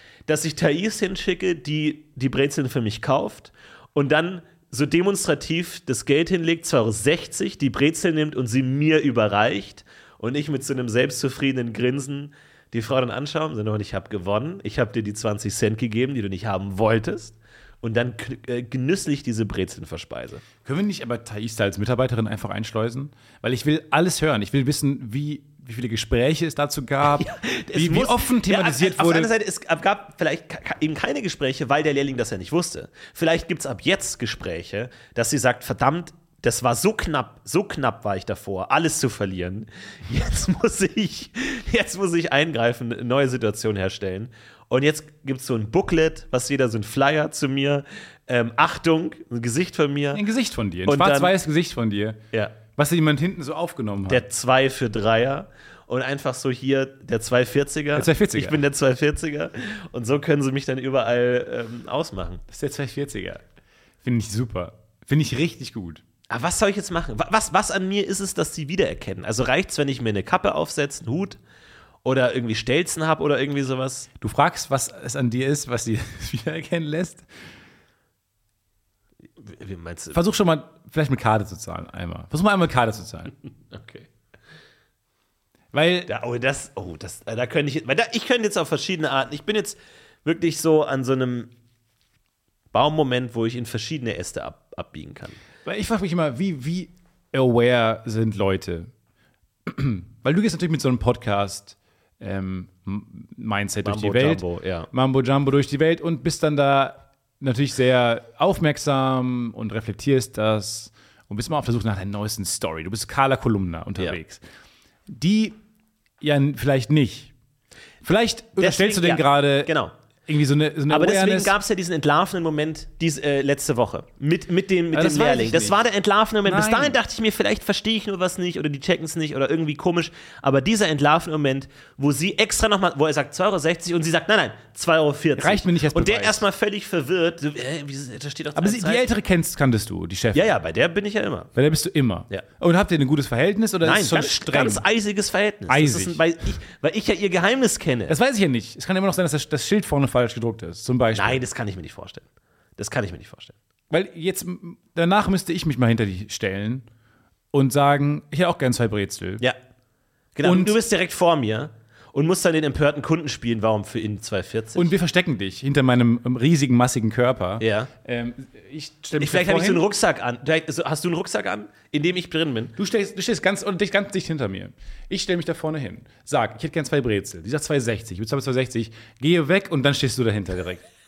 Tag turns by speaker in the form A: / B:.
A: dass ich Thais hinschicke, die die Brezeln für mich kauft und dann so demonstrativ das Geld hinlegt, 2,60 Euro, die Brezel nimmt und sie mir überreicht und ich mit so einem selbstzufriedenen Grinsen die Frau dann anschaue und sage, und ich habe gewonnen, ich habe dir die 20 Cent gegeben, die du nicht haben wolltest und dann kn- äh, genüsslich diese Brezeln verspeise.
B: Können wir nicht aber Thais da als Mitarbeiterin einfach einschleusen? Weil ich will alles hören. Ich will wissen, wie, wie viele Gespräche es dazu gab,
A: Es
B: wie, wie
A: muss-
B: offen thematisiert
A: ja, also auf-
B: wurde.
A: Auf der anderen Seite, es gab vielleicht ka- ka- eben keine Gespräche, weil der Lehrling das ja nicht wusste. Vielleicht gibt es ab jetzt Gespräche, dass sie sagt, verdammt, das war so knapp, so knapp war ich davor, alles zu verlieren. Jetzt muss ich, jetzt muss ich eingreifen, eine neue Situation herstellen. Und jetzt gibt es so ein Booklet, was jeder so ein Flyer zu mir. Ähm, Achtung, ein Gesicht von mir.
B: ein Gesicht von dir, ein
A: Und dann-
B: schwarz-weiß Gesicht von dir,
A: Ja.
B: was jemand hinten so aufgenommen hat.
A: Der 2 für Dreier. Und einfach so hier der 240er.
B: Der 240er.
A: Ich bin der 240er. Und so können sie mich dann überall ähm, ausmachen.
B: das ist der 240er. Finde ich super. Finde ich richtig gut.
A: Aber was soll ich jetzt machen? Wa- Was, was an mir ist es, dass sie wiedererkennen? Also reicht es, wenn ich mir eine Kappe aufsetze, einen Hut oder irgendwie Stelzen habe oder irgendwie sowas?
B: Du fragst, was es an dir ist, was dir wiedererkennen lässt.
A: Wie wie meinst du?
B: Versuch schon mal, vielleicht mit Karte zu zahlen, einmal. Versuch mal einmal mit Karte zu zahlen.
A: Okay.
B: Weil
A: Da, oh, das, oh, das, äh, da könnte ich, weil da, ich könnte jetzt auf verschiedene Arten, ich bin jetzt wirklich so an so einem Baummoment, wo ich in verschiedene Äste ab, abbiegen kann.
B: Weil ich frage mich immer, wie, wie aware sind Leute? Weil du gehst natürlich mit so einem Podcast ähm, M- Mindset durch
A: Mambo
B: die Welt.
A: Jumbo, ja.
B: Mambo Jumbo durch die Welt und bist dann da natürlich sehr aufmerksam und reflektierst das und bist mal auf der Suche nach der neuesten Story. Du bist Carla Kolumna unterwegs. Die ja n- vielleicht nicht. Vielleicht unterstellst du denen
A: ja,
B: gerade
A: Genau.
B: irgendwie so eine, so eine
A: Aber deswegen
B: Awareness.
A: gab es ja diesen entlarvenden Moment dies, äh, letzte Woche mit, mit dem, mit
B: Aber
A: dem
B: das weiß
A: Lehrling.
B: ich
A: Das
B: nicht.
A: war der entlarvende Moment. Bis
B: Nein.
A: dahin dachte ich mir, vielleicht verstehe ich nur was nicht oder die checken es nicht oder irgendwie komisch. Aber dieser entlarvende Moment, wo sie extra nochmal, wo er sagt 2,60 Euro und sie sagt, nein, nein, 2,40 Euro.
B: Reicht mir nicht als
A: Und der
B: Beweis.
A: erstmal völlig verwirrt. So, äh, wie, da steht doch
B: Aber sie, die
A: 2,60.
B: Ältere kennst, kanntest du, die Chefin.
A: Ja, ja, bei der bin ich ja immer.
B: Weil da bist du immer. Oh,
A: Ja.
B: Und habt ihr ein gutes Verhältnis oder ist
A: Nein,
B: es schon
A: ganz,
B: streng?
A: ganz eisiges Verhältnis. Das
B: Eisig.
A: ist ein, weil, ich, weil ich ja ihr Geheimnis kenne.
B: das weiß ich ja nicht. Es kann immer noch sein, dass das, das Schild vorne falsch gedruckt ist, zum Beispiel.
A: nein, das kann ich mir nicht vorstellen. Das kann ich mir nicht vorstellen.
B: Weil jetzt, m- danach müsste ich mich mal hinter die stellen und sagen, ich hätte auch gern zwei Brezel.
A: Ja. Genau. Und
B: Und-
A: du bist direkt vor mir und musst dann den empörten Kunden spielen, warum für ihn 240?
B: Und wir verstecken dich hinter meinem ähm, riesigen, massigen Körper.
A: ja.
B: Ähm, ich stell mich
A: Ich, vielleicht habe ich so einen
B: vorhin-
A: Rucksack an. Vielleicht, so, hast du einen Rucksack an, in dem ich drin bin?
B: Du stehst, du stehst ganz, und dich ganz dicht hinter mir. Ich stelle mich da vorne hin. Sag, ich hätte gern zwei Brezel. Die sagt 260. Ich bezahle 260. Gehe weg und dann stehst du dahinter direkt.